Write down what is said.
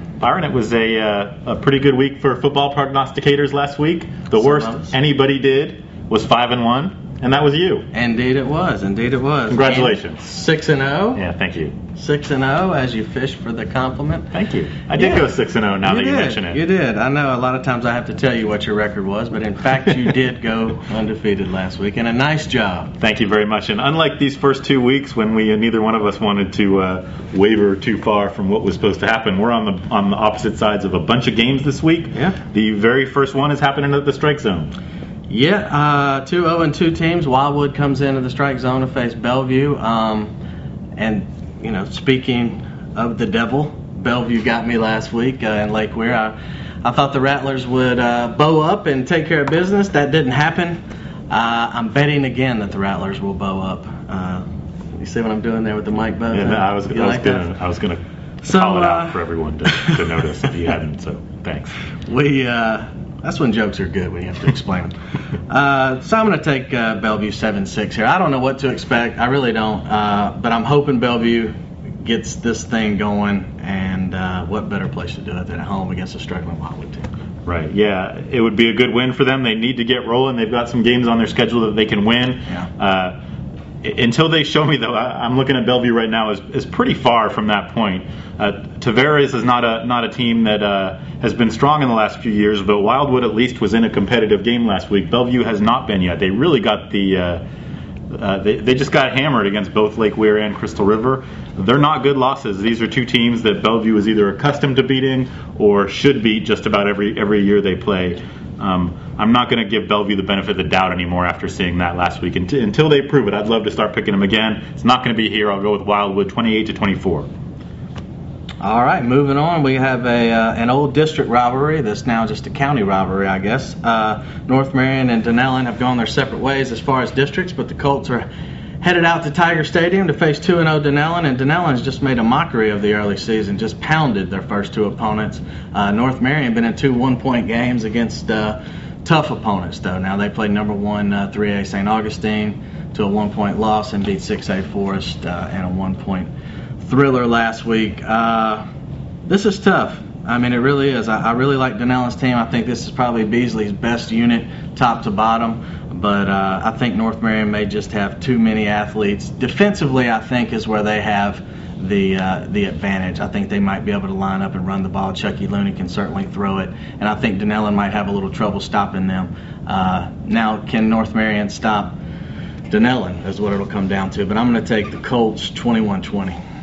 Byron, it was a, uh, a pretty good week for football prognosticators last week. The Some worst anybody did was five and one, and that was you. Indeed it was. Indeed it was. Congratulations. And Six and zero. Yeah, thank you. Six and zero as you fish for the compliment. Thank you. I did Yeah. go six and zero. Now that did. you mention it. You did. I know a lot of times I have to tell you what your record was, but in fact you did go undefeated last week, and a nice job. Thank you very much. And unlike these first two weeks when we neither one of us wanted to uh, waver too far from what was supposed to happen, we're on the on the opposite sides of a bunch of games this week. Yeah. The very first one is happening at the strike zone. Yeah, uh, two 0 and 2 teams. Wildwood comes into the strike zone to face Bellevue. Um, and, you know, speaking of the devil, Bellevue got me last week uh, in Lake Weir. I, I thought the Rattlers would uh, bow up and take care of business. That didn't happen. Uh, I'm betting again that the Rattlers will bow up. Uh, you see what I'm doing there with the mic bow? Yeah, I was, I was like gonna? I was gonna So, call it uh, out for everyone to, to notice if you hadn't. So thanks. We uh, that's when jokes are good when you have to explain them. Uh, so I'm going to take uh, Bellevue seven six here. I don't know what to expect. I really don't. Uh, but I'm hoping Bellevue gets this thing going. And uh, what better place to do it than at home against a struggling Wildwood team? Right. Yeah, it would be a good win for them. They need to get rolling. They've got some games on their schedule that they can win. Yeah. Until they show me, though, I- I'm looking at Bellevue right now is, is pretty far from that point. Uh, Tavares is not a not a team that uh, has been strong in the last few years, but Wildwood at least was in a competitive game last week. Bellevue has not been yet. They really got the. Uh, uh, they, they just got hammered against both Lake Weir and Crystal River. They're not good losses. These are two teams that Bellevue is either accustomed to beating or should beat just about every every year they play. Um, I'm not going to give Bellevue the benefit of the doubt anymore after seeing that last week. Until, until they prove it, I'd love to start picking them again. It's not going to be here. I'll go with Wildwood, 28 to 24. All right, moving on. We have a uh, an old district rivalry that's now just a county rivalry, I guess. Uh, North Marion and Dunnellon have gone their separate ways as far as districts, but the Colts are headed out to Tiger Stadium to face 2 0 Dunnellon, and Dunnellon's just made a mockery of the early season, just pounded their first two opponents. Uh, North Marion been in two one point games against uh, tough opponents, though. Now they played number one uh, 3A St. Augustine to a one point loss and beat 6A Forest uh, and a one point thriller last week. Uh, this is tough. I mean, it really is. I, I really like Dunnellon's team. I think this is probably Beasley's best unit, top to bottom. But uh, I think North Marion may just have too many athletes. Defensively, I think is where they have the uh, the advantage. I think they might be able to line up and run the ball. Chucky Looney can certainly throw it, and I think Dunnellon might have a little trouble stopping them. Uh, now, can North Marion stop Dunnellon? Is what it'll come down to. But I'm going to take the Colts 21-20.